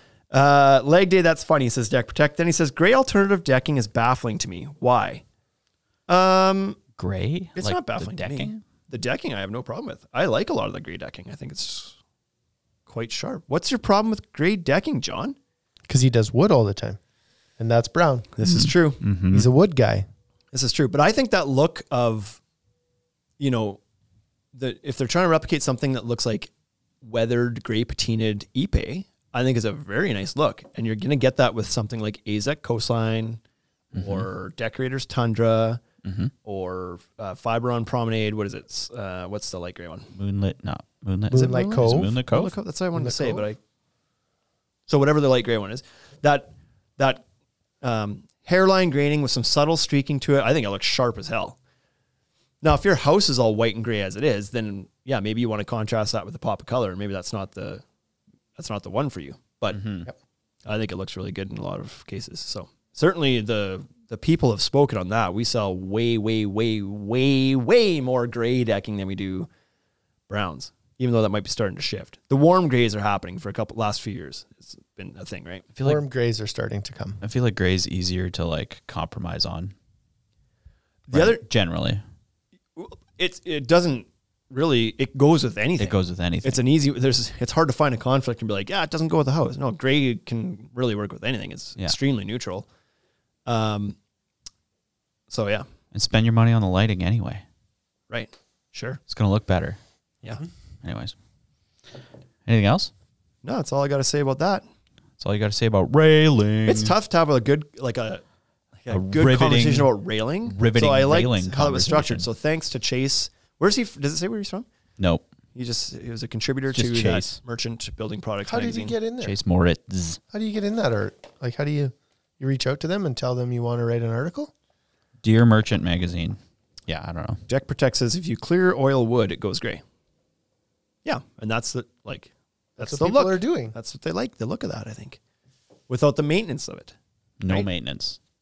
uh, leg day. That's funny. Says deck protect. Then he says gray alternative decking is baffling to me. Why? Gray? It's Like not the baffling to decking? me. The decking I have no problem with. I like a lot of the gray decking. I think it's quite sharp. What's your problem with gray decking, John? because he does wood all the time and that's brown This is true. he's a wood guy This is true, but I think that look of, you know, the if they're trying to replicate something that looks like weathered gray patinaed ipe, I think is a very nice look, and you're gonna get that with something like Azek Coastline, or Decorators Tundra, or uh, Fibron Promenade. What is it? S- Uh, what's the light gray one? Moonlit, not Moonlight Moonlit. Is it Is it Cove? Moonlit Cove? Look up- That's what I wanted to say, Nicole? but I. So whatever the light gray one is, that that um, hairline graining with some subtle streaking to it, I think it looks sharp as hell. Now, if your house is all white and gray as it is, then yeah, maybe you want to contrast that with a pop of color, and maybe that's not the that's not the one for you. But Mm-hmm. I think it looks really good in a lot of cases. So certainly the the people have spoken on that. We sell way, way, way, way, way more gray decking than we do browns, even though that might be starting to shift. The warm grays are happening for a couple last few years. It's been a thing, right? like- Warm grays are starting to come. I feel like gray's easier to like compromise on. The other generally, it's it doesn't really it goes with anything. it goes with anything. It's an easy. There's. It's hard to find a conflict and be like, yeah, it doesn't go with the house. No, gray can really work with anything. It's Yeah. extremely neutral. Um. So yeah, and spend your money on the lighting anyway. right. Sure. It's gonna look better. Mm-hmm. Yeah. Anyways, anything else? No, that's all I got to say about that. That's all you got to say about railing. It's tough to have a good like a like a, Mm. A good riveting- conversation about railing. riveting So I liked railing how it was structured. conversation. So thanks to Chase. Where's he? f- Does it say where he's from? Nope. He just he was a contributor Just to Chase. that merchant building products. How did you magazine. get in there? Chase Moritz. How do you get in that art? Like, how do you you reach out to them and tell them you want to write an article? Dear Merchant Magazine. Yeah, I don't know. Jack Protect says if you clear oil wood, it goes gray. Yeah, and that's the like that's, That's what the people look. Uh, are doing. That's what they like the look of that. I think without the maintenance of it, No Right. maintenance.